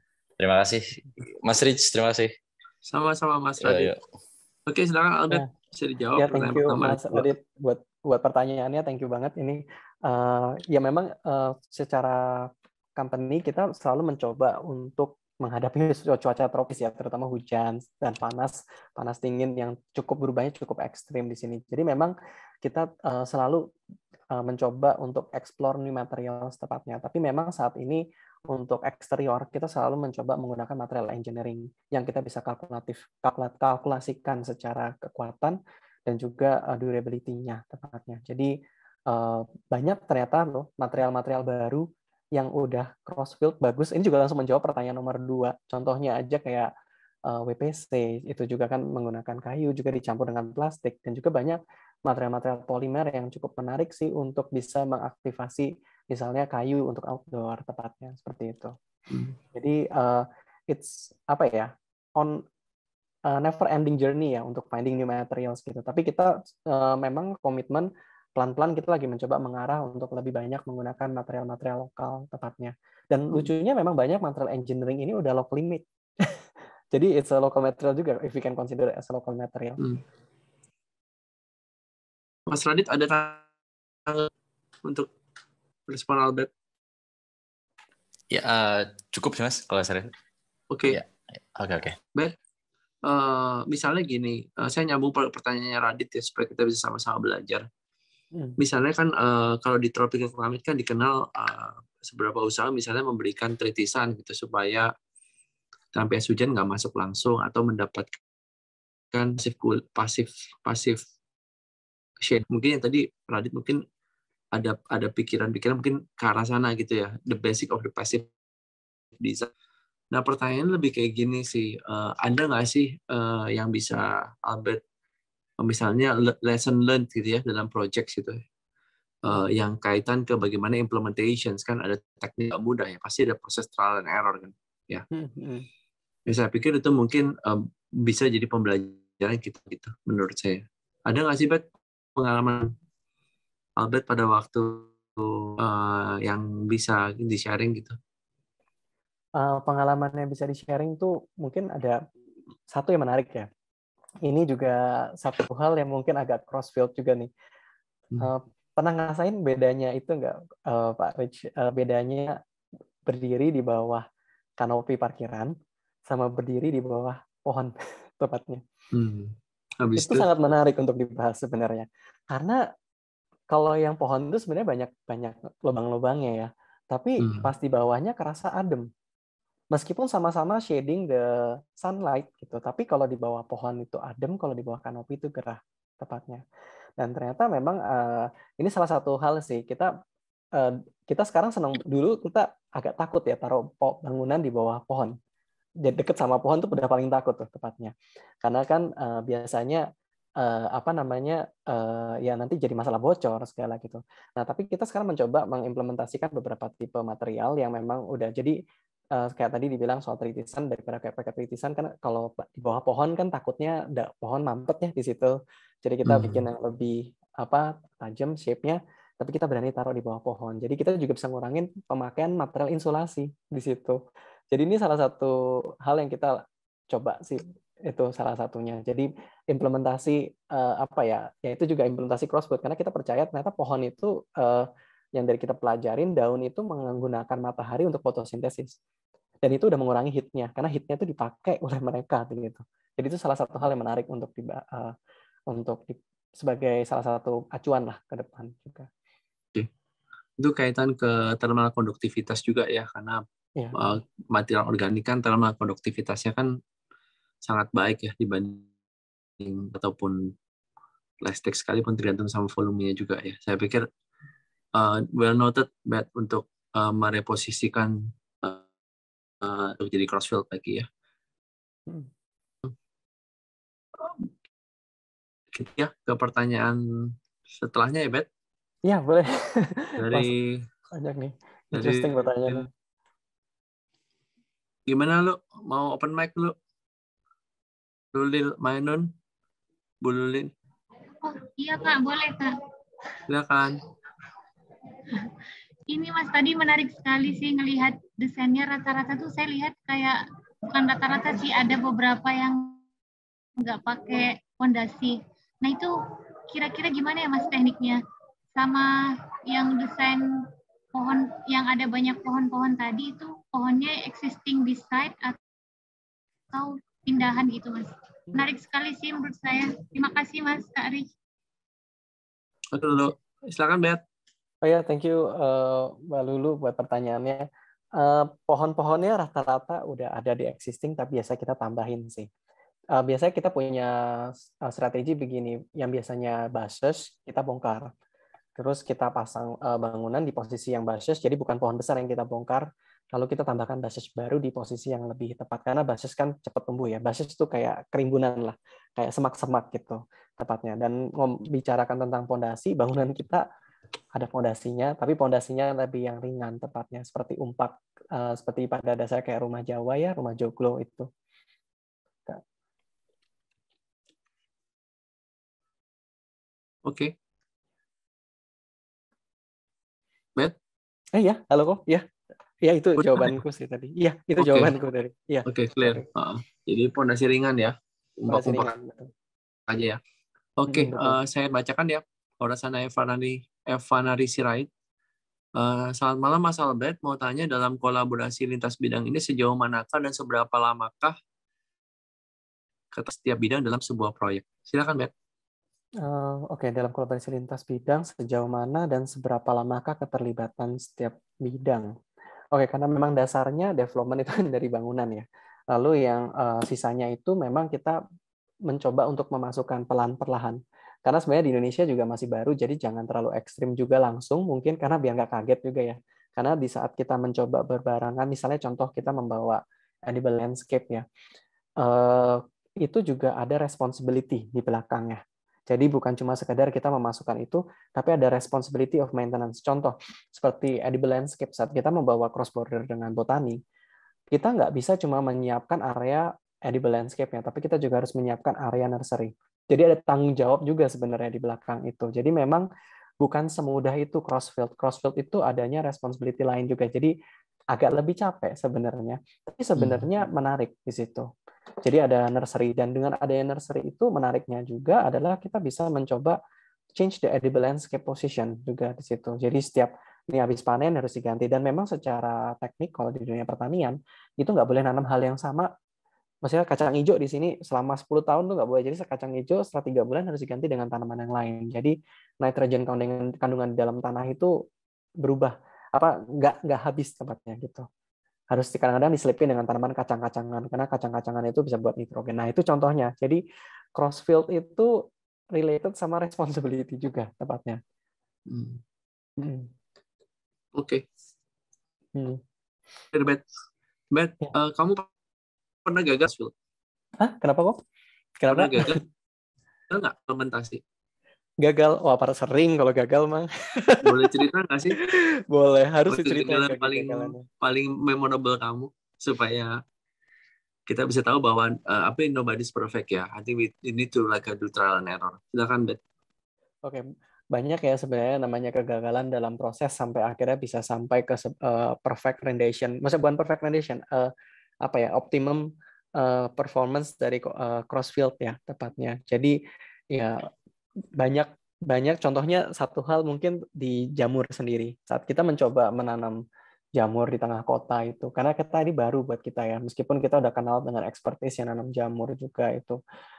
Terima kasih Mas Rich, terima kasih. Sama-sama Mas Radit. Ya, ya. Oke, silakan Albert. Ya. Bisa dijawab ya, thank you Mas Radit buat buat pertanyaannya. Thank you banget. Ini uh, ya memang uh, secara company kita selalu mencoba untuk menghadapi cuaca tropis ya, terutama hujan dan panas, panas dingin yang cukup berubahnya cukup ekstrim di sini. Jadi memang kita uh, selalu mencoba untuk explore new material tepatnya. Tapi memang saat ini untuk eksterior kita selalu mencoba menggunakan material engineering yang kita bisa kalkulatif kalkulasikan secara kekuatan dan juga uh, durability-nya tepatnya. Jadi uh, banyak ternyata loh material-material baru yang udah cross field bagus. Ini juga langsung menjawab pertanyaan nomor dua. Contohnya aja kayak eh, WPC itu juga kan menggunakan kayu juga dicampur dengan plastik dan juga banyak material-material polimer yang cukup menarik sih untuk bisa mengaktifasi misalnya kayu untuk outdoor tepatnya seperti itu. Hmm. Jadi uh, it's apa ya on uh, never ending journey ya untuk finding new materials gitu. Tapi kita uh, memang komitmen pelan-pelan kita lagi mencoba mengarah untuk lebih banyak menggunakan material-material lokal tepatnya. Dan hmm. lucunya memang banyak material engineering ini udah local limit. Jadi it's a local material juga if we can consider it as a local material. Hmm. Mas Radit ada untuk respon Albert? Ya uh, cukup sih mas kalau saya. Oke. Ya, oke oke. Baik. Uh, misalnya gini, uh, saya nyambung pertanyaannya Radit ya supaya kita bisa sama-sama belajar. Hmm. Misalnya kan uh, kalau di tropical climate kan dikenal uh, seberapa usaha misalnya memberikan tritisan gitu supaya sampai hujan nggak masuk langsung atau mendapatkan pasif pasif pasif shade. Mungkin yang tadi Radit mungkin ada ada pikiran-pikiran mungkin ke arah sana gitu ya. The basic of the passive design. Nah pertanyaan lebih kayak gini sih, uh, ada nggak sih uh, yang bisa Albert misalnya lesson learned gitu ya dalam project gitu uh, yang kaitan ke bagaimana implementations kan ada teknik mudah ya pasti ada proses trial and error kan ya hmm, hmm. ya saya pikir itu mungkin um, bisa jadi pembelajaran kita gitu menurut saya ada nggak sih bet pengalaman Albert pada waktu uh, yang bisa di sharing gitu uh, pengalaman yang bisa di sharing tuh mungkin ada satu yang menarik ya ini juga satu hal yang mungkin agak crossfield juga nih. Hmm. Uh, pernah ngerasain bedanya itu enggak, uh, Pak Rich? Uh, bedanya berdiri di bawah kanopi parkiran sama berdiri di bawah pohon tepatnya. Hmm. Habis itu, itu sangat menarik untuk dibahas sebenarnya. Karena kalau yang pohon itu sebenarnya banyak banyak lubang-lubangnya ya. Tapi hmm. pas di bawahnya kerasa adem meskipun sama-sama shading the sunlight gitu tapi kalau di bawah pohon itu adem kalau di bawah kanopi itu gerah tepatnya dan ternyata memang uh, ini salah satu hal sih kita uh, kita sekarang senang dulu kita agak takut ya taruh bangunan di bawah pohon deket sama pohon tuh udah paling takut tuh tepatnya karena kan uh, biasanya uh, apa namanya uh, ya nanti jadi masalah bocor segala gitu. Nah tapi kita sekarang mencoba mengimplementasikan beberapa tipe material yang memang udah jadi uh, kayak tadi dibilang soal tritisan daripada kayak pakai tritisan kan kalau di bawah pohon kan takutnya ada pohon mampet ya di situ. Jadi kita hmm. bikin yang lebih apa tajam shape-nya tapi kita berani taruh di bawah pohon. Jadi kita juga bisa ngurangin pemakaian material insulasi di situ. Jadi ini salah satu hal yang kita coba sih itu salah satunya. Jadi implementasi uh, apa ya? Ya itu juga implementasi crossboot karena kita percaya ternyata pohon itu uh, yang dari kita pelajarin daun itu menggunakan matahari untuk fotosintesis dan itu udah mengurangi hitnya karena hitnya itu dipakai oleh mereka gitu jadi itu salah satu hal yang menarik untuk di, uh, untuk sebagai salah satu acuan lah ke depan juga. Oke. Itu kaitan ke thermal konduktivitas juga ya, karena ya. material organik kan thermal konduktivitasnya kan sangat baik ya dibanding ataupun plastik sekalipun tergantung sama volumenya juga ya. Saya pikir uh, well noted Beth untuk uh, mereposisikan uh, uh, jadi crossfield lagi ya. Hmm. ya ke pertanyaan setelahnya ya, Bet? Ya, boleh. Dari banyak nih. Interesting pertanyaan. Gimana lu? Mau open mic lu? Lulil Mainun? Bu Lulin? Oh, iya Kak, boleh Kak. Silakan. Ini Mas tadi menarik sekali sih ngelihat desainnya rata-rata tuh saya lihat kayak bukan rata-rata sih ada beberapa yang nggak pakai fondasi. Nah itu kira-kira gimana ya mas tekniknya? Sama yang desain pohon yang ada banyak pohon-pohon tadi itu pohonnya existing di site atau pindahan gitu mas. Menarik sekali sih menurut saya. Terima kasih mas Kak Rich. Betul, silakan Bet. Oh ya, thank you uh, Mbak Lulu buat pertanyaannya. Uh, pohon-pohonnya rata-rata udah ada di existing, tapi biasa kita tambahin sih uh, biasanya kita punya strategi begini, yang biasanya bases kita bongkar, terus kita pasang uh, bangunan di posisi yang bases, jadi bukan pohon besar yang kita bongkar, lalu kita tambahkan basis baru di posisi yang lebih tepat karena basis kan cepat tumbuh ya, basis itu kayak kerimbunan lah, kayak semak-semak gitu tepatnya. Dan membicarakan tentang pondasi, bangunan kita ada pondasinya, tapi pondasinya lebih yang ringan tepatnya, seperti umpak, uh, seperti pada dasarnya kayak rumah Jawa ya, rumah joglo itu. Oke. Eh ya, halo kok. Ya. Ya itu Udah. jawabanku sih tadi. Iya, itu okay. jawabanku tadi. Iya. Oke, okay, clear. Uh, jadi pondasi ringan ya. Umpak-umpak aja ya. Oke, okay, hmm, uh, saya bacakan ya. sana Evanari Evanari Sirait. Uh, selamat malam Mas Albert, mau tanya dalam kolaborasi lintas bidang ini sejauh manakah dan seberapa lamakah ke setiap bidang dalam sebuah proyek? Silakan, Bet. Uh, Oke, okay. dalam kolaborasi lintas bidang sejauh mana dan seberapa lamakah keterlibatan setiap bidang? Oke, okay, karena memang dasarnya development itu dari bangunan ya. Lalu yang uh, sisanya itu memang kita mencoba untuk memasukkan pelan perlahan. Karena sebenarnya di Indonesia juga masih baru, jadi jangan terlalu ekstrim juga langsung mungkin karena biar nggak kaget juga ya. Karena di saat kita mencoba berbarangan, misalnya contoh kita membawa edible landscape ya, uh, itu juga ada responsibility di belakangnya jadi bukan cuma sekedar kita memasukkan itu, tapi ada responsibility of maintenance. Contoh, seperti edible landscape, saat kita membawa cross border dengan botani, kita nggak bisa cuma menyiapkan area edible landscape-nya, tapi kita juga harus menyiapkan area nursery. Jadi ada tanggung jawab juga sebenarnya di belakang itu. Jadi memang bukan semudah itu crossfield. Crossfield itu adanya responsibility lain juga. Jadi agak lebih capek sebenarnya, tapi sebenarnya hmm. menarik di situ. Jadi ada nursery dan dengan adanya nursery itu menariknya juga adalah kita bisa mencoba change the edible landscape position juga di situ. Jadi setiap ini habis panen harus diganti dan memang secara teknik kalau di dunia pertanian itu nggak boleh nanam hal yang sama. Maksudnya kacang hijau di sini selama 10 tahun tuh nggak boleh. Jadi kacang hijau setelah tiga bulan harus diganti dengan tanaman yang lain. Jadi nitrogen kandungan kandungan dalam tanah itu berubah apa nggak nggak habis tempatnya gitu harus kadang-kadang diselipin dengan tanaman kacang-kacangan karena kacang-kacangan itu bisa buat nitrogen. Nah, itu contohnya. Jadi crossfield itu related sama responsibility juga tepatnya. Hmm. Hmm. Oke. Okay. Hmm. Bet, Bet, ya. uh, kamu pernah gagal field? Hah? Kenapa kok? Kenapa? Pernah gagal? Enggak fermentasi gagal. Wah para sering kalau gagal mah. Boleh cerita nggak sih? Boleh harus cerita paling paling memorable kamu supaya kita bisa tahu bahwa uh, apa yang nobody's perfect ya. I think we need to like a do trial and error. Silakan Bet oke okay. banyak ya sebenarnya namanya kegagalan dalam proses sampai akhirnya bisa sampai ke uh, perfect rendition. Maksudnya bukan perfect rendition uh, apa ya optimum uh, performance dari uh, crossfield ya tepatnya. Jadi ya banyak banyak contohnya satu hal mungkin di jamur sendiri saat kita mencoba menanam jamur di tengah kota itu karena kita ini baru buat kita ya meskipun kita udah kenal dengan expertise yang nanam jamur juga itu